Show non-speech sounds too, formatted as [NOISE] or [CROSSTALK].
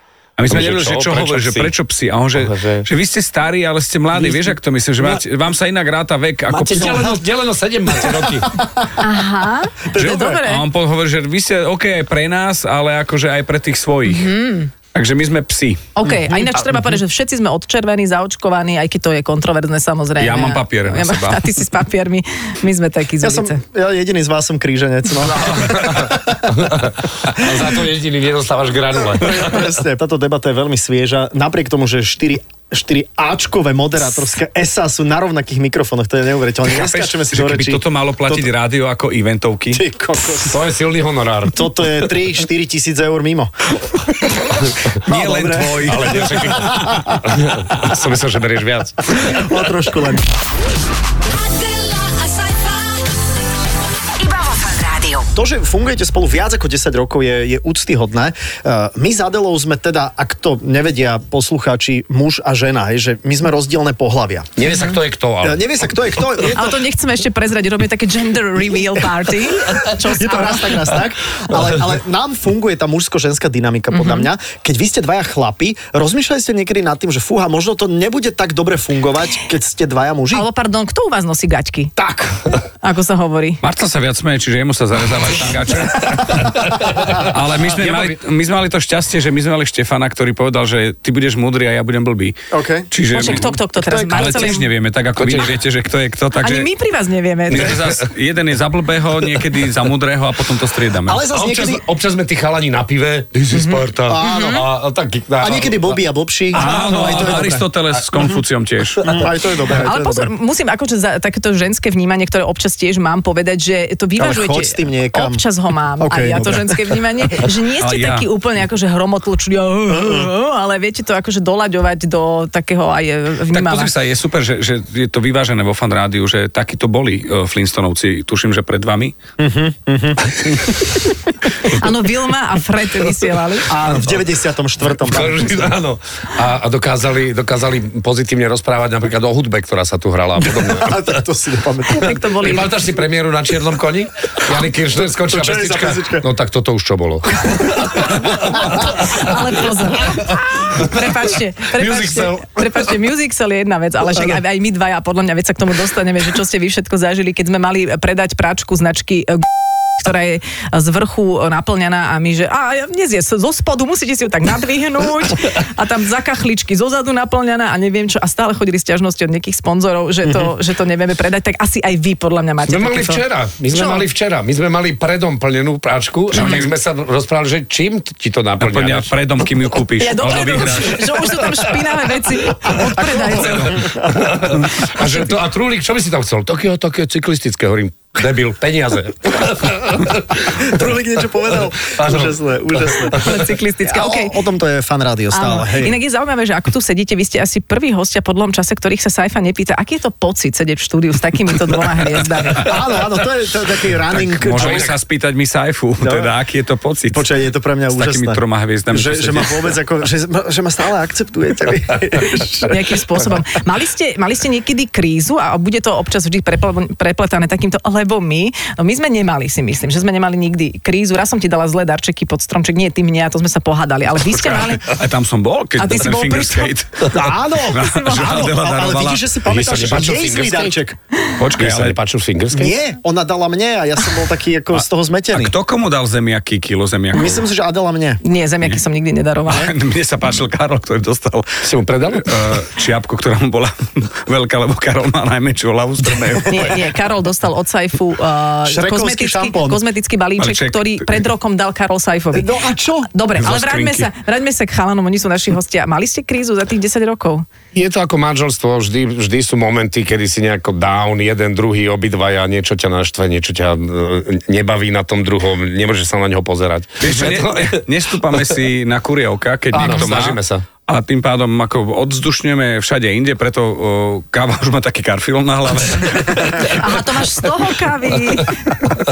A my sme Že nevedeli, čo? že čo Prečo hovorí, že psi? prečo psi. A on, že, Aha, že- že vy ste starí, ale ste mladí. Vieš, ak to myslím, že máte, vám sa inak ráta vek ako Máte psi. deleno, deleno 7 máte [LAUGHS] roky. Aha, to je dobré. A on po- hovorí, že vy ste OK aj pre nás, ale akože aj pre tých svojich. Takže my sme psi. OK, a Mhm. ináč treba povedať, že všetci sme odčervení, zaočkovaní, aj keď to je kontroverzné samozrejme. Ja mám papiere na Ja mám- seba. [LAUGHS] A ty si s papiermi, my sme takí z Ja som, ulice. ja jediný z vás som kríženec. No. A za to jediný nedostávaš granule. [LAUGHS] Presne, táto debata je veľmi svieža. Napriek tomu, že 4 4 Ačkové moderátorské SA sú na rovnakých mikrofonoch, to je neuveriteľné. Neskáčeme si že do keby rečí. toto malo platiť Toto- rádio ako eventovky, Ty kokos. To je silný honorár. Toto je 3-4 tisíc eur mimo. nie no, len dobre. tvoj. Ale nie, však... [LAUGHS] Som myslel, že berieš viac. O trošku len. Adela, a Iba vo Fan Rádiu. To, že fungujete spolu viac ako 10 rokov je, je úctyhodné. Eh, My s Adelou sme teda, ak to nevedia poslucháči, muž a žena, hej, že my sme rozdielne pohlavia. Nevie sa, kto je kto, ale... Eh, Nevie sa, kto je kto. Je to, Ale to nechceme ešte prezradiť, robíme také gender reveal party. Čo je to sa- raz tak, raz tak. Ale, ale nám funguje tá mužsko-ženská dynamika, podľa mňa. Keď vy ste dvaja chlapi, rozmýšľali ste niekedy nad tým, že fúha, možno to nebude tak dobre fungovať, keď ste dvaja muži? Alebo pardon, kto u vás nosí gaťky? Tak. Ako sa hovorí? Marta sa viac smeje, čiže jemu sa zarezala [LAUGHS] aj tangače. Ale my sme, mali, my sme mali to šťastie, že my sme mali Štefana, ktorý povedal, že ty budeš múdry a ja budem blbý. OK. Čiže... Počkaj, kto, kto, kto teraz? Ale Marcel tiež je- nevieme, tak ako vy neviete, že kto je kto, Ani takže... my pri vás nevieme. my sme zas, jeden je za blbého, niekedy za múdreho a potom to striedame. Ale A zase občas, niekedy... občas sme tí chalani na pive. This is Sparta. Áno. A, Mhm. a, tak, A niekedy blbý a blbší. Áno, aj to je dobré. Aristoteles s Konfuciom tiež. Aj to je dobré. aj to Ale je pozor, dobré. musím akože za takéto ženské vnímanie, ktoré občas tiež mám povedať, že to Ale vyvažujete. choď s tým niekam. Občas ho mám, Ok, okay, aj ja to dobre. ženské [LAUGHS] vnímanie, že nie ste Ale ja- taký úplne akože hromotlučný, a- ale viete to akože doľaďovať do takého aj e, Tak vnímava. pozri sa, je super, že, že je to vyvážené vo fan rádiu, že takí to boli uh, Flintstonovci, tuším, že pred vami. Áno, Vilma a Fred vysielali. A v 94. Koži, áno. A, a dokázali, dokázali pozitívne rozprávať napríklad o hudbe, ktorá sa tu hrala a podobne. [LAUGHS] A [LAUGHS] tak to si nepamätám. Tak to boli... Pamätáš si premiéru na Čiernom koni? Jani Kiršner skočila To čo je za pesnička? pesnička. No tak toto už čo bolo. Ale pozor. Prepačte, Music prepačte, Cell. prepačte, music cell je jedna vec, ale však aj, aj my dvaja, podľa mňa, veď sa k tomu dostaneme, že čo ste vy všetko zažili, keď sme mali predať práčku značky eh, ktorá je z vrchu eh, naplňaná a my, že a dnes je zo spodu, musíte si ju tak nadvihnúť a tam za kachličky zo zadu naplňaná a neviem čo a stále chodili sťažnosti od nejakých sponzorov, že to, že to nevieme predať, tak asi aj vy podľa mňa máte My Mhm. sme mali takéto- včera. My sme Čo? mali včera. My sme mali predom plnenú práčku a my sme sa rozprávali, že čím ti to Plňa naplňa. predom, kým ju kúpiš. Ja dobre, alebo vyhráš. že už sú tam špinavé veci od predajcov. [LAUGHS] A, že to, a Trulík, čo by si tam chcel? Tokio, Tokio, cyklistické, hovorím. Debil, peniaze. Trulík niečo povedal. Áno. Úžasné, [LAUGHS] úžasné. Ale cyklistické, A okej. O, o tom to je fan rádio stále. Hej. Inak je zaujímavé, že ako tu sedíte, vy ste asi prvý hostia po dlhom čase, ktorých sa Saifa nepýta, aký je to pocit sedieť v štúdiu s takýmito dvoma hviezdami. Áno, áno, to je, to je taký running... Môžeme joke. sa spýtať mi Saifu, No. teda aký je to pocit. Počkaj, je to pre mňa S úžasné. takými troma hviezdami, Že, že, čo ma sedí. vôbec ako, že, ma- že ma stále [LAUGHS] akceptujete. vieš. nejakým spôsobom. Mali ste, mali ste niekedy krízu a bude to občas vždy prepl- prepletané takýmto, lebo my, no my sme nemali si myslím, že sme nemali nikdy krízu. Raz som ti dala zlé darčeky pod stromček, nie ty mne, a to sme sa pohádali, ale vy ste mali... A tam som bol, A keď ty si ten bol finger pri tom. skate. Áno, Že áno, Adela ale darovala. vidíš, že si Mne sa pamätáš, že nepáčil jej zlý fingerskate. darček. Počkaj, Mne sa ale nepačil fingerskate? Nie, ona dala mne a ja som bol taký ako z toho a zmetený. kto komu dal zemiaky, kilo zemiakov? [LAUGHS] Myslím si, že Adela mne. Nie, zemiaky som nikdy nedarovala. Mne sa páčil Karol, ktorý [LAUGHS] dostal Si mu predal? eh, čiapku, ktorá mu bola [LAUGHS] veľká, lebo Karol má najmenšiu hlavu z [LAUGHS] turnaja. Nie, nie, Karol dostal od Saifu uh, Šrekovský kozmetický, šampón. kozmetický balíček, Balíček. ktorý pred rokom dal Karol Saifovi. No a čo? Dobre, Zo ale vráťme skrinky. sa, vráťme sa k chalanom, oni sú naši hostia. Mali ste krízu za tých 10 rokov? Je to ako manželstvo, vždy, vždy sú momenty, kedy si nejako down, jeden, druhý, obidvaja, niečo ťa naštve, niečo ťa e, nebaví na tom druhom, nemôžeš sa na neho pozerať. Vieš, čo, ne, [LAUGHS] nestúpame si na kurievka, keď Áno, niekto má. snažíme sa. A tým pádom ako odzdušňujeme všade inde, preto uh, káva už má taký karfilom na [LAUGHS] hlave. Aha, to máš z toho kávy.